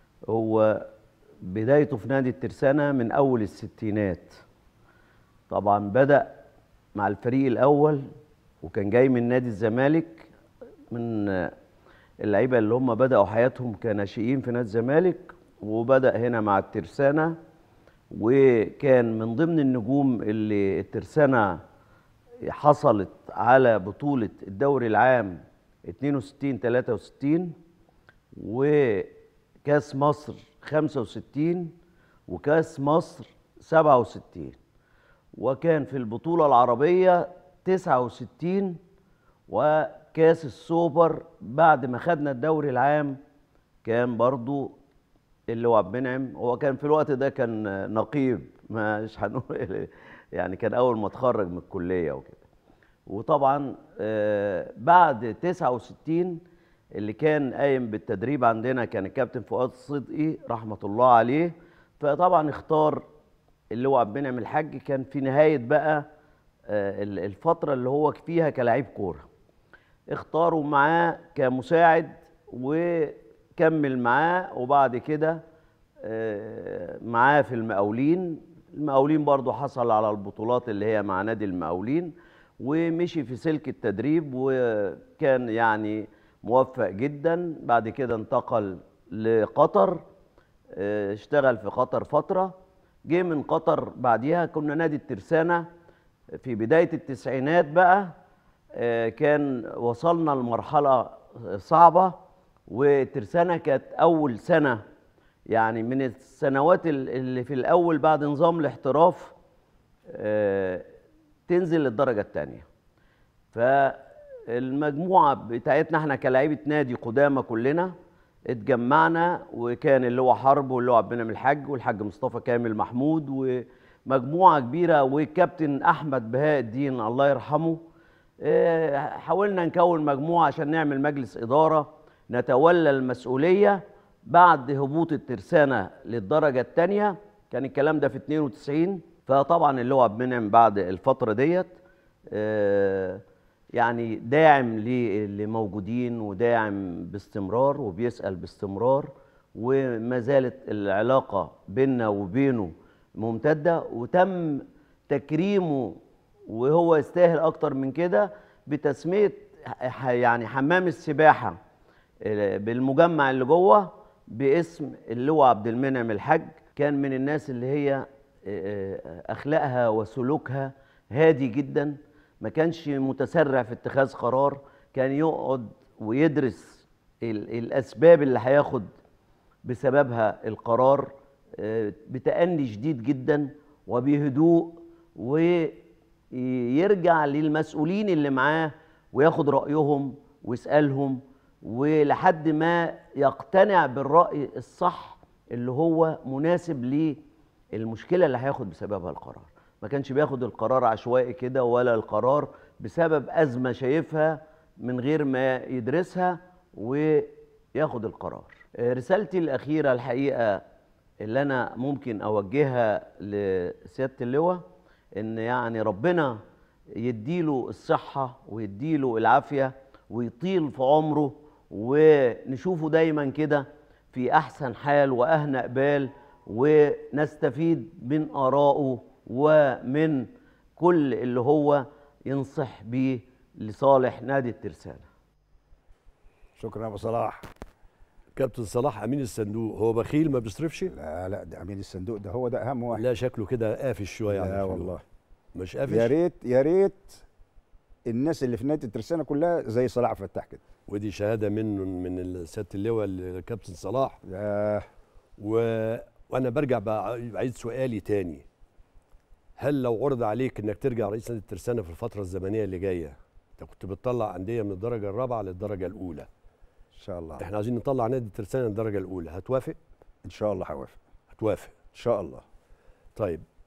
هو بدايته في نادي الترسانة من أول الستينات. طبعا بدأ مع الفريق الأول وكان جاي من نادي الزمالك من آه، اللعيبة اللي هم بدأوا حياتهم كناشئين في نادي الزمالك وبدأ هنا مع الترسانة وكان من ضمن النجوم اللي الترسانة حصلت على بطولة الدوري العام 62 63 وكاس مصر 65 وكاس مصر 67 وكان في البطولة العربية 69 وكاس السوبر بعد ما خدنا الدوري العام كان برضو اللي هو عبد المنعم هو كان في الوقت ده كان نقيب مش هنقول يعني كان أول ما اتخرج من الكلية وكده. وطبعا آه، بعد 69 اللي كان قايم بالتدريب عندنا كان الكابتن فؤاد الصدقي رحمة الله عليه. فطبعا اختار اللي هو عبد المنعم الحاج. كان في نهاية بقى آه، ال- الفترة اللي هو فيها كلاعب كورة. اختاروا معاه كمساعد وكمل معاه. وبعد كده آه، معاه في المقاولين. المقاولين برضو حصل على البطولات اللي هي مع نادي المقاولين ومشي في سلك التدريب وكان يعني موفق جدا. بعد كده انتقل لقطر آه، اشتغل في قطر فترة. جه من قطر بعديها كنا نادي الترسانة في بداية التسعينات بقى آه، كان وصلنا لمرحلة صعبة والترسانة كانت أول سنة يعني من السنوات ال- اللي في الأول بعد نظام الاحتراف آه، تنزل للدرجة الثانية فالمجموعة بتاعتنا إحنا كلاعيبة نادي قدامى كلنا اتجمعنا وكان اللي هو حرب واللي هو عبد المنعم الحاج والحاج مصطفى كامل محمود ومجموعة كبيرة والكابتن أحمد بهاء الدين الله يرحمه. آه، حاولنا نكون مجموعة عشان نعمل مجلس إدارة نتولى المسؤولية بعد هبوط الترسانة للدرجة الثانية كان الكلام ده في 92 فطبعا اللي هو عبد المنعم بعد الفترة ديت آه، يعني داعم للي موجودين وداعم باستمرار وبيسأل باستمرار وما زالت العلاقة بيننا وبينه ممتدة. وتم تكريمه وهو يستاهل أكتر من كده بتسمية يعني حمام السباحة بالمجمع اللي جوه. باسم اللواء عبد المنعم الحاج كان من الناس اللي هي أخلاقها وسلوكها هادي جدا ما كانش متسرع في اتخاذ قرار كان يقعد ويدرس ال- الأسباب اللي هياخد بسببها القرار آه، بتأني شديد جدا وبهدوء ويرجع للمسؤولين اللي معاه وياخد رأيهم ويسألهم ولحد ما يقتنع بالرأي الصح اللي هو مناسب للمشكلة اللي هياخد بسببها القرار. ما كانش بياخد القرار عشوائي كده ولا القرار بسبب أزمة شايفها من غير ما يدرسها وياخد القرار. رسالتي الأخيرة الحقيقة اللي أنا ممكن أوجهها لسيادة اللواء إن يعني ربنا يديله الصحة ويديله العافية ويطيل في عمره ونشوفه دايما كده في أحسن حال وأهنأ بال ونستفيد من آرائه ومن كل اللي هو ينصح بيه لصالح نادي الترسانة. شكرا يا أبو صلاح. كابتن صلاح أمين الصندوق هو بخيل ما بيصرفش؟ لا لا ده أمين الصندوق ده هو ده أهم واحد. لا شكله كده قافش شوية لا. والله. مش قافش؟ يا ريت يا ريت الناس اللي في نادي الترسانة كلها زي صلاح فتاح كده. ودي شهادة منه من سياده اللواء للكابتن صلاح. ياه. و... وأنا برجع بقى بعيد سؤالي تاني. هل لو عرض عليك إنك ترجع رئيس نادي الترسانة في الفترة الزمنية اللي جاية أنت كنت بتطلع أندية من الدرجة الرابعة للدرجة الأولى. إن شاء الله. إحنا عايزين نطلع نادي الترسانة للدرجة الأولى. هتوافق؟ إن شاء الله هوافق. هتوافق. إن شاء الله. طيب